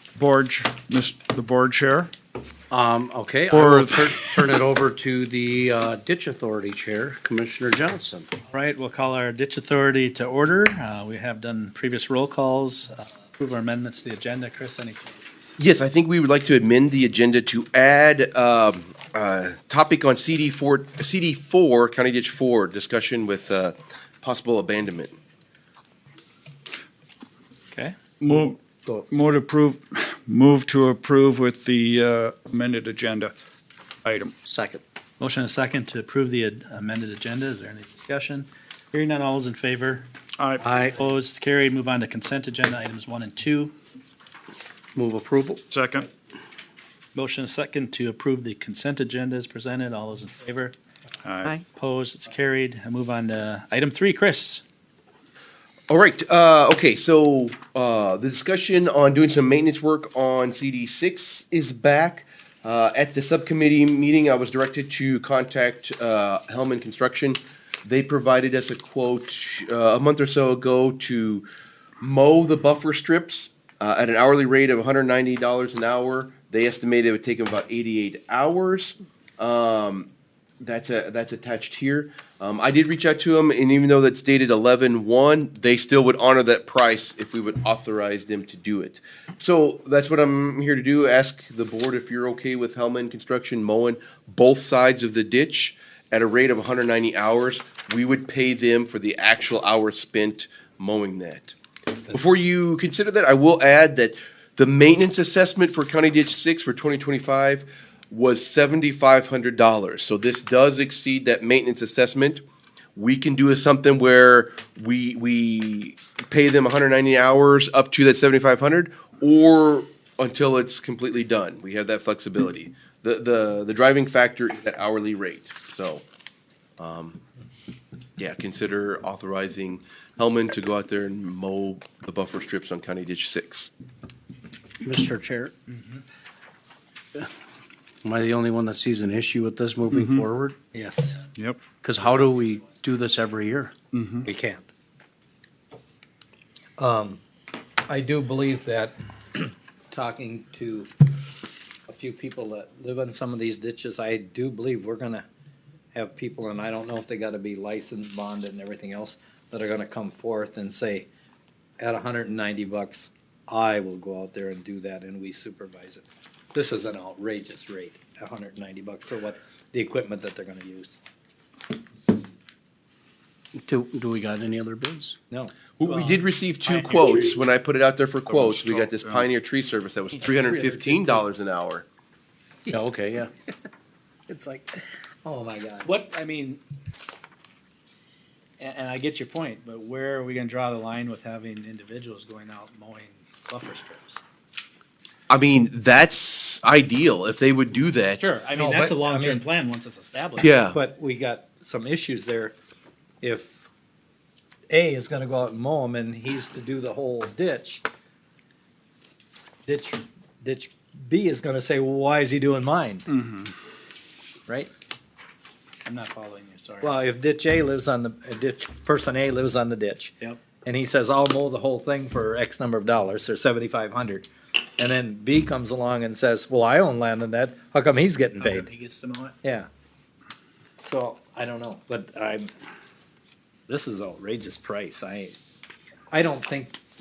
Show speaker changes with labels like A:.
A: board, ch- Miss- the board chair.
B: Um, okay, I will
A: Or-
B: tur- turn it over to the uh, Ditch Authority Chair, Commissioner Johnson.
C: All right, we'll call our ditch authority to order. Uh, We have done previous roll calls. Uh, Approve our amendments to the agenda. Chris, any?
D: Yes, I think we would like to amend the agenda to add um, uh, topic on CD four, CD four, County Ditch four, discussion with uh, possible abandonment.
C: Okay.
A: Move,
B: Go.
A: move to approve, move to approve with the uh, amended agenda item.
B: Second.
C: Motion and a second to approve the ad- amended agenda. Is there any discussion? Hearing none, all those in favor?
A: I
B: I
C: Opposed, carried. Move on to consent agenda items one and two.
B: move approval.
A: second.
C: Motion and a second to approve the consent agenda as presented. All those in favor?
A: Aye.
C: Opposed, it's carried. I move on to item three. Chris?
D: All right, uh, okay, so uh, the discussion on doing some maintenance work on CD six is back. Uh, At the subcommittee meeting, I was directed to contact uh, Hellman Construction. They provided us a quote uh, a month or so ago to mow the buffer strips uh, at an hourly rate of $190 an hour. They estimated it would take them about 88 hours that's a that's attached here. Um, I did reach out to them, and even though that's dated 11-1, they still would honor that price if we would authorize them to do it. So that's what I'm here to do. Ask the board if you're okay with Hellman Construction mowing both sides of the ditch at a rate of 190 hours. We would pay them for the actual hours spent mowing that. Before you consider that, I will add that the maintenance assessment for County Ditch Six for twenty twenty-five was seventy-five hundred dollars. So this does exceed that maintenance assessment. We can do something where we, we pay them hundred ninety hours up to that seventy-five hundred or until it's completely done. We have that flexibility. The, the, the driving factor is that hourly rate, so. Yeah, consider authorizing Hellman to go out there and mow the buffer strips on County Ditch Six.
B: Mr. Chair. Mm-hmm. Am I the only one that sees an issue with this moving forward?
C: Yes.
A: Yep.
B: Because how do we do this every year? We can't.
E: I do believe that, talking to a few people that live in some of these ditches, I do believe we're gonna have people, and I don't know if they gotta be licensed, bonded, and everything else, that are gonna come forth and say, at hundred and ninety bucks, I will go out there and do that, and we supervise it. This is an outrageous rate, hundred and ninety bucks for what, the equipment that they're gonna use.
B: Do, do we got any other bids?
E: No.
D: We- We did receive two
C: Pioneer
D: quotes. When I put it out there for quotes, we got this
A: tough, yeah.
D: Pioneer Tree Service that was three hundred and fifteen dollars an hour.
B: Yeah, okay, yeah.
E: It's like, oh my God.
C: What, I mean, and, and I get your point, but where are we gonna draw the line with having individuals going out mowing buffer strips?
D: I mean, that's ideal if they would do that.
C: Sure, I mean,
E: No,
C: that's a
E: but, I
C: long-term
E: mean-
C: plan once it's established.
D: Yeah.
E: But we got some issues there. If A is gonna go out and mow him and he's to do the whole ditch, ditch, ditch B is gonna say, well, why is he doing mine? Right?
C: I'm not following you, sorry.
E: Well, if ditch A lives on the, uh, ditch, person A lives on the ditch.
C: Yep.
E: And he says, I'll mow the whole thing for X number of dollars, or seventy-five hundred. And then B comes along and says, well, I own land in that, how come he's getting paid?
C: He gets to mow it.
E: Yeah. So, I don't know, but I'm, this is outrageous price, I, I don't think,